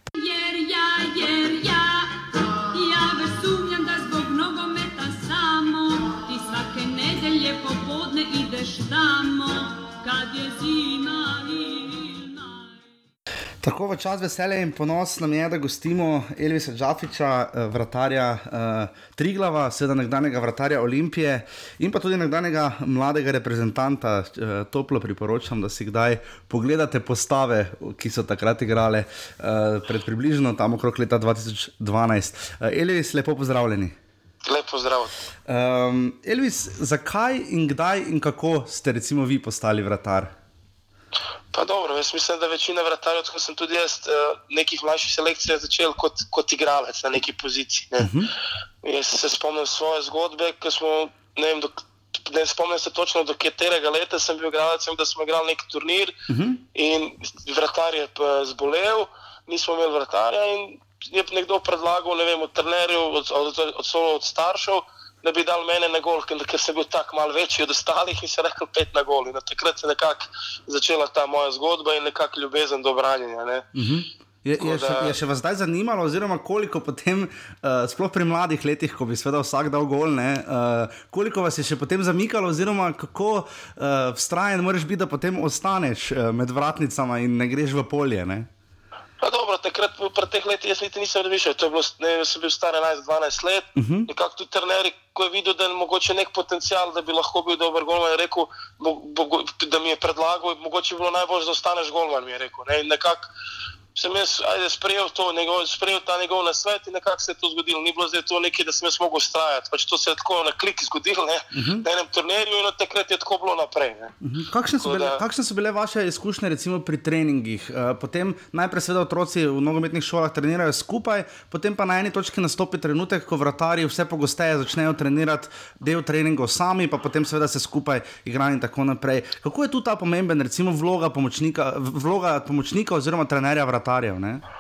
Jer ja, jer ja Tako v čas veselja in ponos nam je, da gostimo Elvisa Džafiča, eh, vratarja uh, Triglava, seveda nekdanjega vratarja Olimpije in pa tudi nekdanjega mladega reprezentanta. Uh, toplo priporočam, da si kdaj pogledate postave, ki so takrat igrale uh, pred približno tam okrog leta 2012. Uh, Elvis, lepo pozdravljeni. Lepo zdrav. Um, Elvis, zakaj in kdaj in kako ste recimo vi postali vratar? Pa dobro, jaz mislim, da večina vratarjev, ko sem tudi jaz eh, nekih mlajših selekcij začel kot, kot igralec na neki poziciji. Ne. Mhm. Jaz se spomnim svoje zgodbe, ko smo, ne vem, dok, ne spomnim se točno do katerega leta sem bil igralec, da smo igrali neki turnir in vratar je pa zbolel, nismo imeli vratarja in je nekdo predlagal, ne vem, od trenerjev, od, od, od, od, od staršev, da bi dal mene na gol, ker, sem bil tako malo večji od ostalih in se rekel pet na gol. In takrat se je nekako začela ta moja zgodba in nekako ljubezen do branjenja. Ne. Mhm. Je, je, Tako še, je še vas zdaj zanimalo, oziroma koliko potem, uh, sploh pri mladih letih, ko bi seveda vsak dal gol, ne, uh, koliko vas je še potem zamikalo, oziroma kako uh, vztrajen moraš biti, da potem ostaneš uh, med vratnicama in ne greš v polje. Ne? Pa dobro, takrat pri teh letih jaz niti nisem razmišljal, to je bilo, ne, vem, sem bil star 11-12 let. Uh -huh. Nekako tudi trener, ko je videl, da je mogoče nek potencial, da bi lahko bil dober golman, je rekel, bo, bo, da mi je predlagal, mogoče bi bilo najbolje, da ostaneš golman, mi je rekel. Ne, nekako sem jaz ajde, sprejel, to, njegov, sprejel ta njegov nasvet in nekako se je to zgodilo. Ni bilo zdaj to nekaj, da sem jaz mogel ustrajati. Pač to se je tako na klik zgodilo, ne, uh Mhm. -huh. na enem turnirju in od takrat je tako bilo naprej. Ne. Mhm. Kakšne so, bile, da- kakšne so bile vaše izkušnje recimo, pri treningih? Uh, potem najprej seveda otroci v nogometnih šolah trenirajo skupaj, potem pa na eni točki nastopi trenutek, ko vratarji vse pogosteje začnejo trenirati del treningov sami, pa potem seveda se skupaj igrajo in tako naprej. Kako je tu ta pomemben, recimo vloga pomočnika, vloga pomočnika oziroma trenerja vratarjev? Ne?